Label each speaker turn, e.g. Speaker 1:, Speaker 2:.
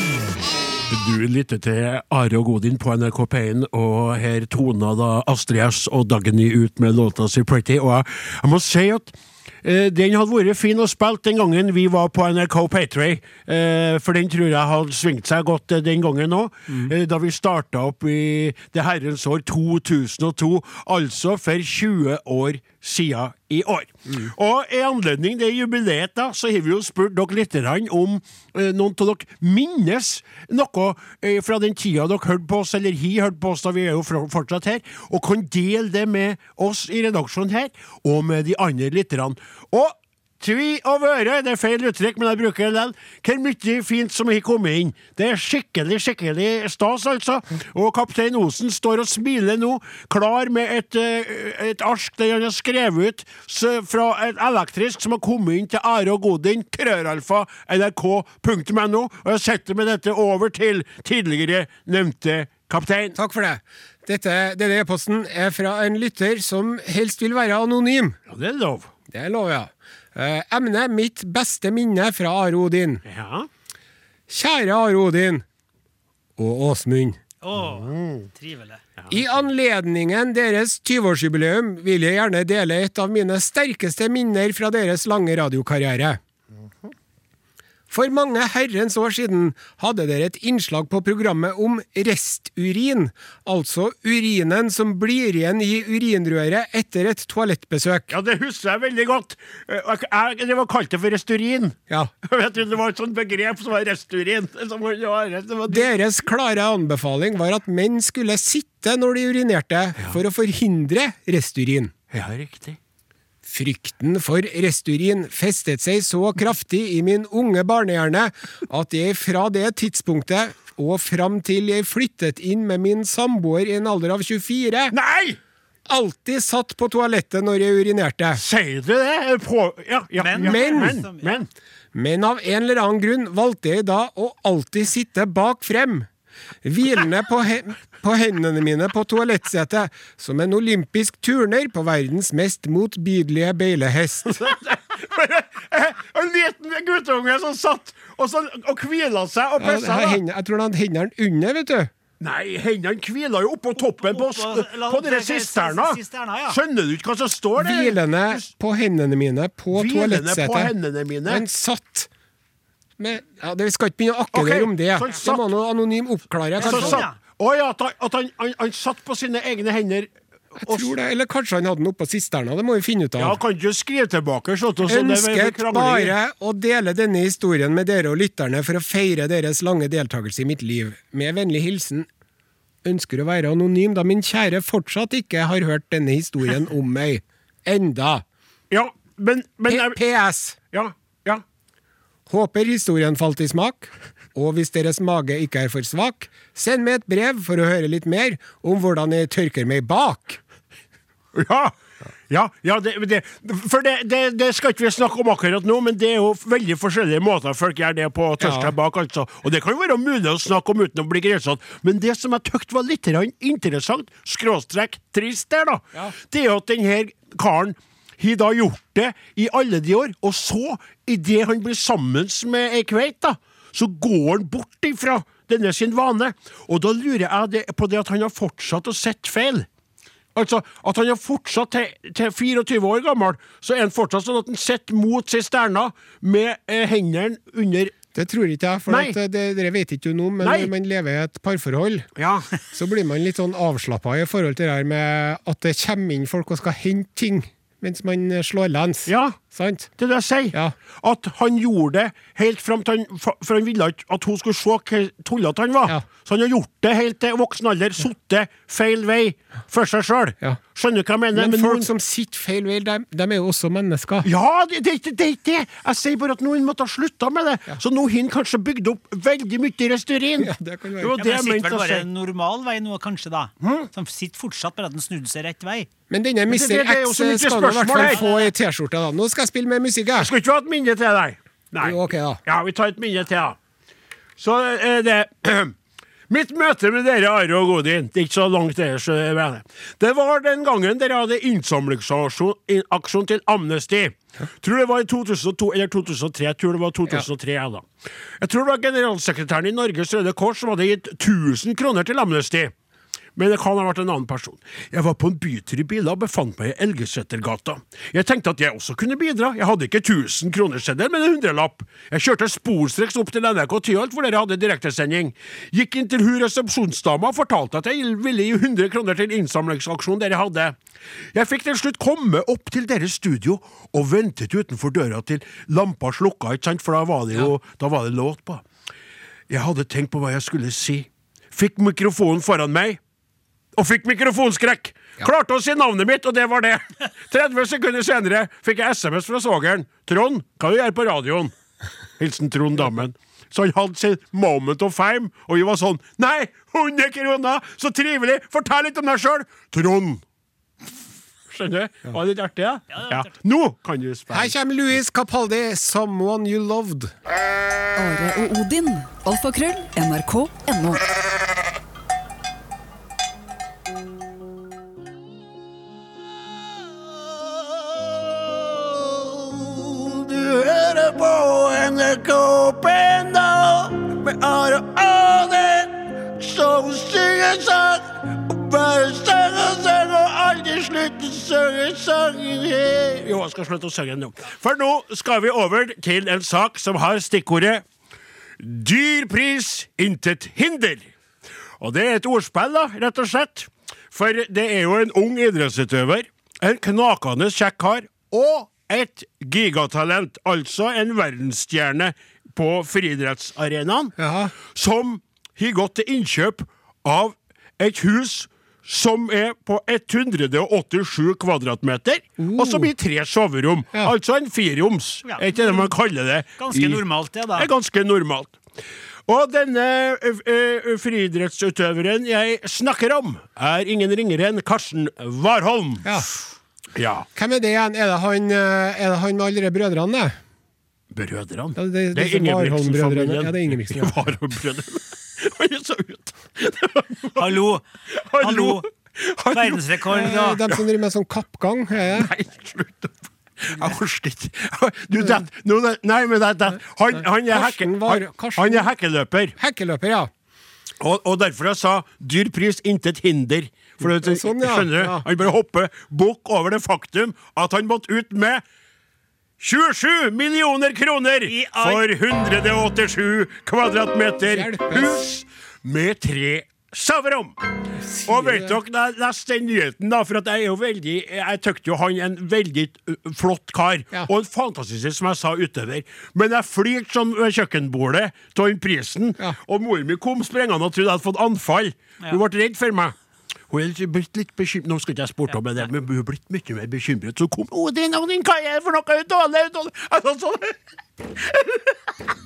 Speaker 1: Du lytter til Are og Odin på NRK P1, og her toner da Astrid S og Dagny ut med låta si Pretty. Og jeg, jeg må si at eh, den hadde vært fin å spille den gangen vi var på NRK Patray, eh, for den tror jeg hadde svingt seg godt eh, den gangen òg. Eh, da vi starta opp i det herrens år 2002, altså for 20 år siden i år. Og i anledning det jubileet, da, så har vi jo spurt dere litt om eh, noen av dere minnes noe eh, fra den tida dere hørte på oss, eller har hørt på oss, da vi er jo fortsatt her, og kan dele det med oss i redaksjonen her, og med de andre lytterne. Og Tvi og vøre, det er feil uttrykk, men jeg bruker det likevel. Hvor mye fint som har kommet inn. Det er skikkelig, skikkelig stas, altså. Og kaptein Osen står og smiler nå, klar med et, eh, et ark der han har skrevet ut fra et elektrisk som har kommet inn til Are og Godin, krøralfa, nrk.no, og jeg setter med dette over til tidligere nevnte kaptein.
Speaker 2: Takk for det. Dette, denne e-posten er fra en lytter som helst vil være anonym.
Speaker 1: Ja, det er lov.
Speaker 2: Det er lov, jeg. Eh, emnet mitt beste minne fra Are Odin.
Speaker 1: Ja.
Speaker 2: Kjære Are Odin og Åsmund.
Speaker 3: Å, trivelig.
Speaker 2: I anledningen deres 20-årsjubileum vil jeg gjerne dele et av mine sterkeste minner fra deres lange radiokarriere. For mange herrens år siden hadde dere et innslag på programmet om resturin, altså urinen som blir igjen i urinrøret etter et toalettbesøk.
Speaker 1: Ja, det husker jeg veldig godt. Eh, Jeg, det var kalt det for resturin.
Speaker 2: Ja.
Speaker 1: Vet du, det var et sånt begrep som var resturin. Som var, det var,
Speaker 2: Deres klare anbefaling var at menn skulle sitte når de urinerte, for å forhindre resturin.
Speaker 1: Ja, riktig.
Speaker 2: Frykten for resturin festet seg så kraftig i min unge barnehjerne at jeg fra det tidspunktet og fram til jeg flyttet inn med min samboer i en alder av 24,
Speaker 1: Nei!
Speaker 2: alltid satt på toalettet når jeg urinerte.
Speaker 1: Sier du det? På, ja, ja,
Speaker 3: Men-
Speaker 1: ja,
Speaker 2: Men-
Speaker 1: men, men.
Speaker 2: Men av en eller annen grunn valgte jeg da å alltid sitte bak frem. Hvilende på, he på hendene mine på toalettsetet, som en olympisk turner på verdens mest motbydelige beilehest.
Speaker 1: En liten guttunge som satt og, så, og hvila seg og pissa.
Speaker 2: Ja, jeg tror han hadde hendene under, vet du.
Speaker 1: Nei, hendene hviler jo oppå toppen på,
Speaker 3: Oppå- la-
Speaker 1: på dere
Speaker 3: det-
Speaker 1: sisterna.
Speaker 3: ja.
Speaker 1: Skjønner du ikke hva som står der?
Speaker 2: Hvilende på hendene mine på
Speaker 1: på
Speaker 2: toalettsetet. Han satt med ja, det, Vi skal ikke begynne å akkerere
Speaker 1: okay,
Speaker 2: om det.
Speaker 1: så han
Speaker 2: Det må noe anonym oppklare. Kanskje.
Speaker 3: sånn,
Speaker 1: satt, å ja, at, han, han, han, han satt på sine egne hender.
Speaker 2: Jeg tror det, Eller kanskje han hadde den oppå sisterna. Det må vi finne ut av.
Speaker 1: Ja, kan ikke skrive tilbake? Så, så, så det er
Speaker 2: Ønsket bare å dele denne historien med dere og lytterne for å feire deres lange deltakelse i mitt liv. Med vennlig hilsen ønsker å være anonym, da min kjære fortsatt ikke har hørt denne historien om meg. Enda.
Speaker 1: Ja, men, men
Speaker 2: P PS.
Speaker 1: Ja, ja.
Speaker 2: Håper historien falt i smak. Og hvis deres mage ikke er for svak, send meg et brev for å høre litt mer om hvordan jeg tørker meg bak.
Speaker 1: Ja, ja, ja det, det, for det, det, det skal ikke vi snakke om akkurat nå, men det er jo veldig forskjellige måter folk gjør det på tørste
Speaker 2: Ja.
Speaker 1: bak. altså. Og det kan jo være mulig å snakke om uten å bli grensatt. men det som jeg tykte var litt interessant, skråstrekk trist der, da,
Speaker 2: Ja.
Speaker 1: det er jo at denne karen har da gjort det i alle de år, og så, idet han blir sammen med ei kveit, da, så går han bort ifra denne sin vane. Og da lurer jeg det, på det at han har fortsatt å sette feil. Altså, At han har fortsatt til, til 24 år gammel, så er han fortsatt sånn at han sitter mot sin stjerne med eh, hendene under
Speaker 2: Det tror ikke jeg, for at eh, det, dere vet ikke noe men
Speaker 1: Nei.
Speaker 2: når man lever i et parforhold,
Speaker 1: Ja.
Speaker 2: så blir man litt sånn avslappa i forhold til det her med at det kommer inn folk og skal hente ting mens man eh, slår lens.
Speaker 1: ja.
Speaker 2: Sant?
Speaker 1: Det er det jeg sier.
Speaker 2: Ja.
Speaker 1: At han gjorde det helt fram til han For for han ville ikke at hun skulle se hvor tullete han var.
Speaker 2: Ja.
Speaker 1: Så han har gjort det helt til voksen alder. Sittet feil vei for seg sjøl.
Speaker 2: Ja.
Speaker 1: Skjønner du hva jeg mener?
Speaker 2: Men, folk
Speaker 1: noen-
Speaker 2: som sitter feil vei, de, de er jo også mennesker.
Speaker 1: Ja, det, det, det, det er ikke det! Jeg sier bare at noen måtte ha slutta med det. Så nå har han kanskje bygd opp veldig mye restaurin.
Speaker 2: Ja, det kan være.
Speaker 1: Det var
Speaker 3: Ja, men sitter vel bare en normal vei nå, kanskje, da? Som sitter fortsatt, bare at den snudde seg rett vei.
Speaker 2: Men denne
Speaker 1: det-
Speaker 2: Mr.
Speaker 1: det
Speaker 2: X
Speaker 1: så
Speaker 2: skal i hvert fall få ei T-skjorte. da. Nå skal jeg spille mer musikk. jeg.
Speaker 1: Skulle ikke ha et minne til deg? Nei.
Speaker 2: Jo, ok da.
Speaker 1: Ja, vi tar et minne til, da. Så er det Mitt møte med dere, Are og Godin, det er ikke så langt deres det var den gangen dere hadde innsamlingsaksjon til Amnesty. Tror det var i 2002 eller 2003. Jeg tror det var 2003. Ja. da. Jeg tror det var generalsekretæren i Norges Røde Kors som hadde gitt 1000 kroner til Amnesty. Men det kan ha vært en annen person. Jeg var på en bytur i biler og befant meg i Elgesetergata. Jeg tenkte at jeg også kunne bidra. Jeg hadde ikke 1000 kronerseddel, men en hundrelapp. Jeg kjørte sporstreks opp til NRK Tyholt, hvor dere hadde direktesending. Gikk inn til hun resepsjonsdama og fortalte at jeg ville gi 100 kroner til innsamlingsaksjonen dere hadde. Jeg fikk til slutt komme opp til deres studio og ventet utenfor døra til lampa slukka, ikke sant, for da var det jo da var det låt på. Jeg hadde tenkt på hva jeg skulle si. Fikk mikrofonen foran meg. Og fikk mikrofonskrekk. Klarte å si navnet mitt, og det var det. 30 sekunder senere fikk jeg SMS fra svogeren. 'Trond, hva du gjør på radioen?' Hilsen Trond Dammen. Så han hadde sin moment of fame, og vi var sånn Nei, 100 kroner! Så trivelig! Fortell litt om deg sjøl! Trond. Skjønner du? Var det litt artig, da? Ja, Nå kan du spørre.
Speaker 2: Her kommer Louis Capaldi, 'Someone You Loved'.
Speaker 4: Are og Odin. Alfakrøll. NRK.no.
Speaker 1: NRK P1 med Are Odin, som synger sang. Bare sang og sang og aldri slutte å synge sangen. Jo, jeg skal slutte å synge nå. For nå skal vi over til en sak som har stikkordet Dyr pris, intet hinder. Og det er et ordspill, da, rett og slett. For det er jo en ung idrettsutøver, en knakende kjekk kar, og et gigatalent, altså en verdensstjerne på friidrettsarenaen,
Speaker 2: Ja.
Speaker 1: som har gått til innkjøp av et hus som er på 187 kvadratmeter, og som i tre soverom.
Speaker 2: Ja.
Speaker 1: Altså en fireroms,
Speaker 3: Ja.
Speaker 1: er ikke det man kaller det?
Speaker 3: Ganske
Speaker 1: i-
Speaker 3: normalt, det, da.
Speaker 1: Er ganske normalt. Og denne friidrettsutøveren jeg snakker om, er ingen ringere enn Karsten Warholm.
Speaker 2: Ja.
Speaker 1: Ja.
Speaker 2: Hvem er det igjen? Er det han, eh, er det han med alle de brødrene? det?
Speaker 1: Brødrene.
Speaker 2: Ja, det-
Speaker 1: det er Ingebrigtsen-familien.
Speaker 2: Ja, det er Ingebrigtsen, ja.
Speaker 1: Warholm-brødrene. Han er så ut.
Speaker 3: Hallo! Hallo!
Speaker 1: Hallo.
Speaker 3: Verdensrekord,
Speaker 2: Eh,
Speaker 3: da.
Speaker 2: De som driver med sånn kappgang. Er det?
Speaker 1: Nei, slutt opp. Jeg orker ikke. Du, det, nei, men det, det, han, han, er hekke, han, han er hekkeløper.
Speaker 2: Hekkeløper, ja.
Speaker 1: Og, og derfor jeg sa dyr pris, intet hinder. For det,
Speaker 2: Sånn, ja.
Speaker 1: skjønner du? Han bare hopper bukk over det faktum at han måtte ut med 27 millioner kroner for 187 kvadratmeter hus med tre soverom. Og vet dere, da jeg leste den nyheten, da, for jeg er jo veldig Jeg tykte jo han en veldig flott kar,
Speaker 2: Ja.
Speaker 1: og en fantastisk, som jeg sa, utøver. Men jeg flirte sånn ved kjøkkenbordet av den prisen,
Speaker 2: Ja.
Speaker 1: og mor mi kom sprengende og trodde jeg hadde fått anfall. Hun ble redd for meg. Hun er blitt litt bekymret Nå skal ikke jeg spurte om det, men hun er blitt mye mer bekymret. Så kom Odin, Odin, hva er det for noe? Utåle, utåle. Altså, sånn.